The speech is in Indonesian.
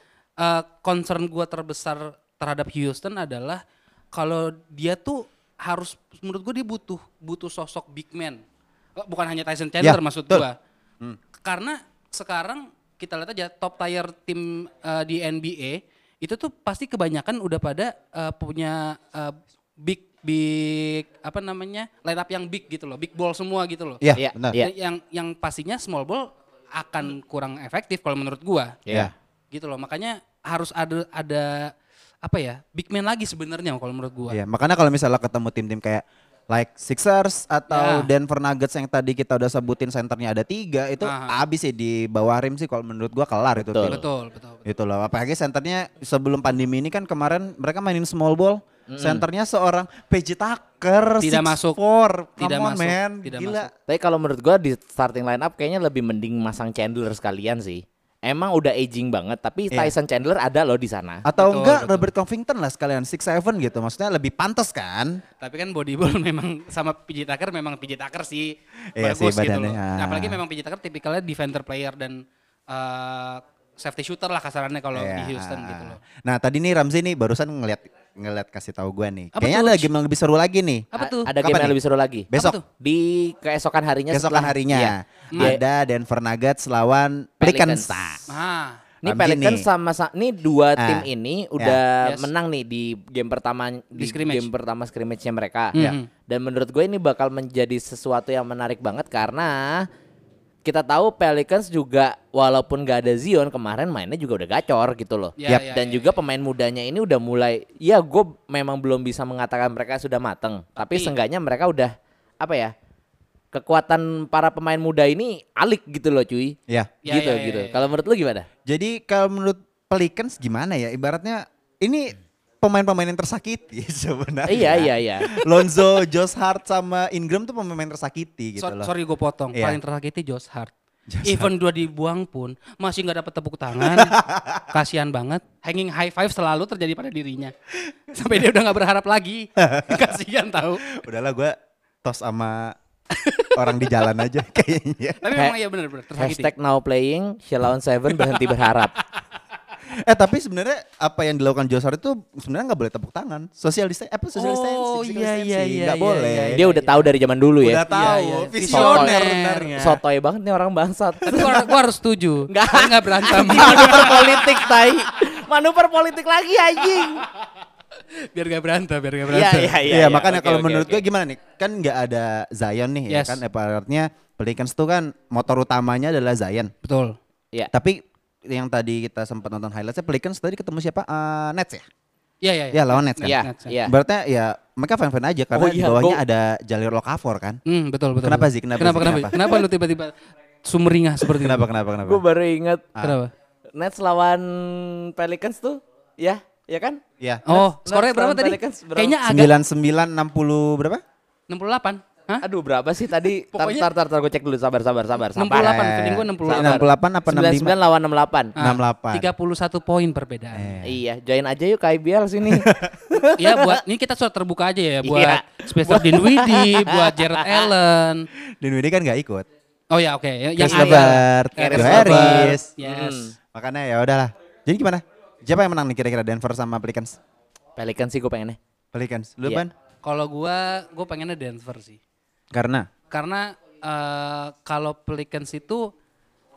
eh, concern gua terbesar terhadap Houston adalah kalau dia tuh harus menurut gua dia butuh butuh sosok big man. Eh, Bukan hanya Tyson Chandler Ya, maksud betul. gua. Karena sekarang kita lihat aja top tier tim eh, di NBA itu tuh pasti kebanyakan udah pada eh, punya eh, big big apa namanya? line up yang big gitu loh, big ball semua gitu loh. Iya, Iya, benar. iya. Yang yang pastinya small ball akan kurang efektif kalau menurut gua Iya. gitu loh makanya harus ada ada apa ya big man lagi sebenarnya kalau menurut gua Iya, makanya kalau misalnya ketemu tim-tim kayak like Sixers atau Ya. Denver Nuggets yang tadi kita udah sebutin senternya ada tiga itu Aha. habis sih di bawah rim sih kalau menurut gua kelar itu Betul. tim. betul betul, betul. Itu Gitu loh, apalagi senternya sebelum pandemi ini kan kemarin mereka mainin small ball. Senternya seorang PJ Tucker, Tidak masuk. four, Tidak masuk, man, tidak gila. masuk. Tapi kalau menurut gua di starting line up kayaknya lebih mending masang Chandler sekalian sih. Emang udah aging banget, tapi Iya. Tyson Chandler ada loh di sana. Atau Betul, enggak betul. Robert Covington lah sekalian six seven gitu, maksudnya lebih pantas kan? tapi kan body ball memang sama PJ Tucker memang PJ Tucker sih Iya sih, bagus gitu badannya, ya. loh apalagi memang PJ Tucker tipikalnya defender player dan eh, safety shooter lah kasarannya kalau Iya. di Houston gitu loh Nah tadi nih Ramzi nih barusan ngeliat ngeliat kasih tahu gue nih. Apa Kayaknya tuh? ada game yang lebih seru lagi nih. apa A- tuh Ada Kapan game yang nih? lebih seru lagi. Besok, tuh? Di keesokan harinya keesokan setelah- harinya Iya. Iya. ada Denver Nuggets lawan Pelicans. Pelicans. ah Ini Ramji Pelicans nih. sama sa- nih dua Ah, tim ini udah Yes. menang nih di game pertama di scrimmage. game pertama scrimmage-nya mereka. Ya. Dan menurut gue ini bakal menjadi sesuatu yang menarik banget karena kita tahu Pelicans juga walaupun gak ada Zion kemarin mainnya juga udah gacor gitu loh. Ya, Yap. ya, Dan ya, juga ya. pemain mudanya ini udah mulai ya gue memang belum bisa mengatakan mereka sudah mateng, tapi, Tapi- seenggaknya mereka udah apa ya? Kekuatan para pemain muda ini alik gitu loh cuy. Ya. Ya, gitu ya, ya, gitu. ya. Kalau menurut lu gimana? Jadi kalau menurut Pelicans gimana ya? Ibaratnya ini pemain-pemain yang tersakiti sebenarnya. iya iya iya. Lonzo, Josh Hart sama Ingram tuh pemain tersakiti gitu So- loh. sorry gue potong. Iya. Paling tersakiti Josh Hart. Josh Even dua dibuang pun masih nggak dapat tepuk tangan. Kasihan banget. Hanging high five selalu terjadi pada dirinya. Sampai dia udah nggak berharap lagi. Kasihan tahu. Udahlah gue tos sama orang di jalan aja kayaknya. Tapi memang ya benar-benar tersakiti. Hashtag now playing, Shalom Seven berhenti berharap. Eh tapi sebenarnya apa yang dilakukan Josh Hart itu sebenarnya nggak boleh tepuk tangan. Social distancing, apa social Oh, distancing? physical iya, iya, distancing. iya, Nggak iya, boleh. iya, ya. Dia udah tahu dari zaman dulu ya. Udah tahu, Iya, iya. visioner Sotoy. benarnya. Sotoy banget nih orang bangsat. Tapi gue harus setuju. Nggak. Dia nggak berantem. Manuver politik tai. Manuver politik lagi anjing. biar nggak berantem, biar nggak Iya berantem. iya iya. Iya, iya. makanya Oke, kalau oke, menurut oke. gue gimana nih? Kan nggak ada Zion nih Yes. ya kan? Ibaratnya Pelicans tuh kan motor utamanya adalah Zion. Betul. Iya. Tapi yang tadi kita sempat nonton highlightsnya Pelicans tadi ketemu siapa? Eh, Nets ya? Iya iya. Ya lawan Nets kan? Iya Nets, iya. Berarti ya mereka fan-fan aja karena Oh, iya, di bawahnya gua- ada jalur lokavor kan? Hmm, betul betul. Kenapa betul. sih? Kenapa Kenapa sih? kenapa? Kenapa? Kenapa lu tiba-tiba sumringah seperti itu? Kenapa kenapa kenapa? Gue baru inget Kenapa? Nets lawan Pelicans tuh, ya, ya kan? Iya. Oh, Nets skornya berapa lawan tadi? Pelicans berapa? Kayaknya agak 99 60 berapa? 68. Hah? Aduh berapa sih tadi? Tar Pokoknya- tar tar, tar gue cek dulu sabar sabar sabar. sabar. 68, feeling gua 68. 68 apa 99 65? lawan 68. Ah, 68. 31 poin perbedaan. Eh. Iya, join aja yuk ke IBL sini. Ya buat ini kita sudah terbuka aja ya buat Iya. Spencer Dinwiddie, buat Jared Allen. Dinwiddie kan gak ikut. Oh ya oke, yang Chris Levert, Harris. Joe Harris. Yes. Hmm, Makanya ya udahlah. Jadi gimana? Siapa yang menang nih kira-kira Denver sama Pelicans? Pelicans sih gue pengennya. Pelicans. Lu Iya. Ban? Kalau gua gua pengennya Denver sih. Karena Karena eh, kalau Pelicans itu